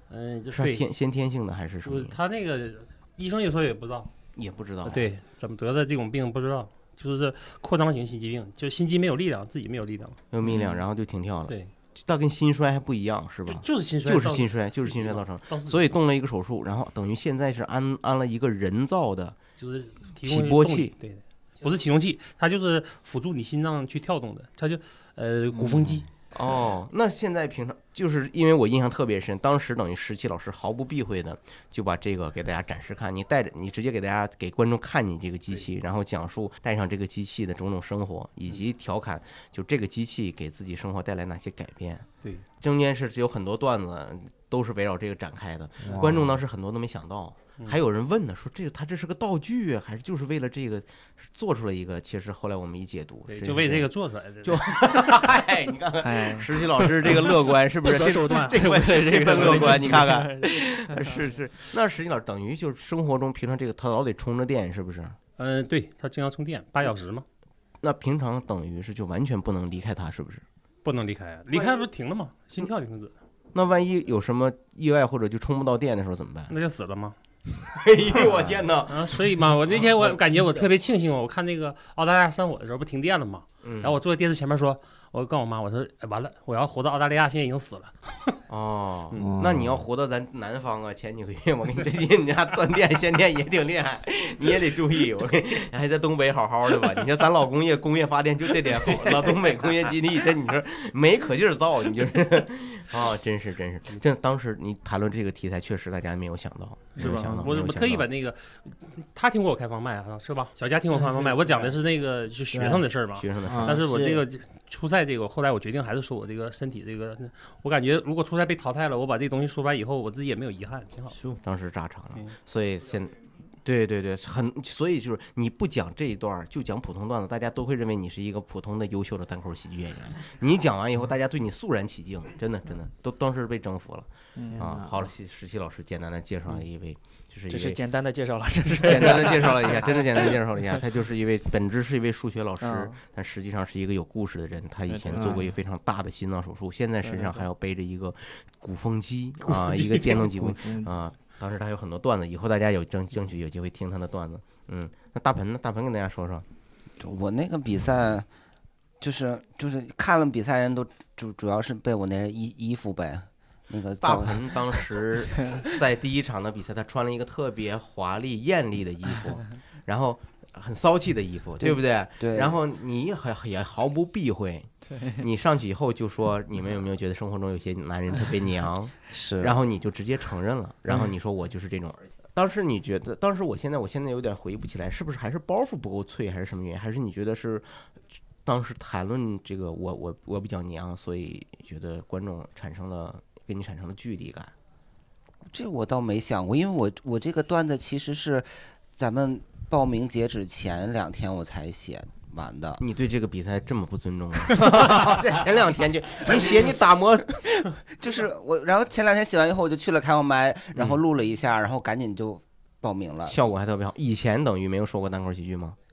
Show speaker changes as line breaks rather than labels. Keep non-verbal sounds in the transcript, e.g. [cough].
嗯、就是对，
天先天性的啊还是什么
说
原因？
他那个医生也说也不知道，
也不知道。，
对，怎么得的这种病不知道，就是扩张型心肌病，就心肌没有力量，自己没有力量，
没有力量，然后就停跳了。
嗯对，
但跟心衰还不一样，啊是
就
吧？
就是心衰，
就是心衰，就是
自
心
己
衰
嘛
造成。
当时
所以动了一个手术，然后等于现在是安安了一个人造的，
就是提
起
供
波
动力
器，
对的，不是起重器，它就是辅助你心脏去跳动的，它就呃鼓风机，
哦，那现在平常就是因为我印象特别深，当时等于石奇老师毫不避讳的就把这个给大家展示看，你带着你直接给大家给观众看你这个机器，然后讲述带上这个机器的种种生活，以及
嗯
调侃就这个机器给自己生活带来哪些改变。
对，
中间是有很多段子都是围绕这个展开的， [laughs]
哦
观众当时很多都没想到，
嗯
还有人问呢，说这个他这是个道具啊，还是就是为了这个做出了一个？其实后来我们一解读，
对，
是
嗯就为
[laughs]
这个做出来的，
就嗨，你看看
哎，
石奇老师这个乐观是不是？
不择
这
手段
这份
为了
这
这
份
个
乐观，
这
你
个
看看，是是。那石奇老师等于就是生活中平常这个他老得充着电，是不是？
嗯、对，它经常充电，八小时嘛，
那平常等于是就完全不能离开他，是不是？
不能离开，啊离开不是停了吗？心跳停止，
那万一有什么意外或者就充不到电的时候怎么办？
那就死了吗？
哎呦我天哪！
啊，所以嘛，我那天我感觉我特别庆幸哦，我看那个澳大利亚山火的时候不停电了吗？
嗯
然后我坐在电视前面说，我告诉我妈，我说、哎、完了，我要活到澳大利亚，现在已经死了。
哦，
嗯
那你要活到咱南方啊，前几个月我跟你最近你家断电限电也挺厉害，你也得注意。我跟你还在东北好好的吧？你说咱老工业工业发电就这点好，老东北工业基地这你说没可劲儿造，你就是啊、真是真是，这当时你谈论这个题材，确实大家没有想到，没
是
有
吧
想到？，
我
没有
我
想
特意
到
把那个，他听过我开放麦啊，是吧？小佳听过我开放麦，我讲的是那个就学生的事儿嘛。
学生的事儿，
啊
[laughs]
但是我
是
这个初赛这个，后来我决定还是说我这个身体这个，我感觉如果初赛被淘汰了，我把这东西说出来以后，我自己也没有遗憾，挺好。
书
当时炸场了
嗯，
所以现。对对对，很，所以就是你不讲这一段儿，就讲普通段子，大家都会认为你是一个普通的优秀的单口喜剧演员。你讲完以后，大家对你肃然起敬，真的真的，都当时被征服了
嗯
啊！好了，石石奇老师简单的介绍了一位，就是
这
一
是
位
简单的介
嗯
绍了，这是
简单的介绍了一 [laughs] 下，真的简单地介绍了一下，他就是一位本质是一位数学老师
嗯，
但实际上是一个有故事的人。他以
对
前
对
做过一个非常大的心脏手术，现在身上还要背着一个鼓风机啊，一个电动鼓风
嗯
啊，当时他有很多段子，以后大家有争争取有机会听他的段子。嗯，那大鹏呢？大鹏跟大家说说。
我那个比赛，就是就是看了比赛人都主主要是被我那衣衣服呗，那个
大
造
鹏当时在第一场的比赛，他穿了一个特别华丽艳丽的衣 [laughs] 服，然后很骚气的衣服，对不对？
对，
然后你也很也毫不避讳，你上去以后就说你们有没有觉得生活中有些男人特别娘？
是，
然后你就直接承认了，然后你说我就是这种。当时你觉得，当时我现在我现在有点回忆不起来，是不是还是包袱不够脆，还是什么原因？还是你觉得是当时谈论这个我我我比较娘，所以觉得观众产生了跟你产生了距离感？
这我倒没想过，因为我我这个段子其实是咱们报名截止前两天我才写完的，
你对这个比赛这么不尊重吗？ [laughs] 在前两天就你写你打磨，
就是我，然后前两天写完以后我就去了开放麦，然
嗯
后录了一下，然后赶紧就报名了。
效果还特别好。以前等于没有说过单口喜剧吗？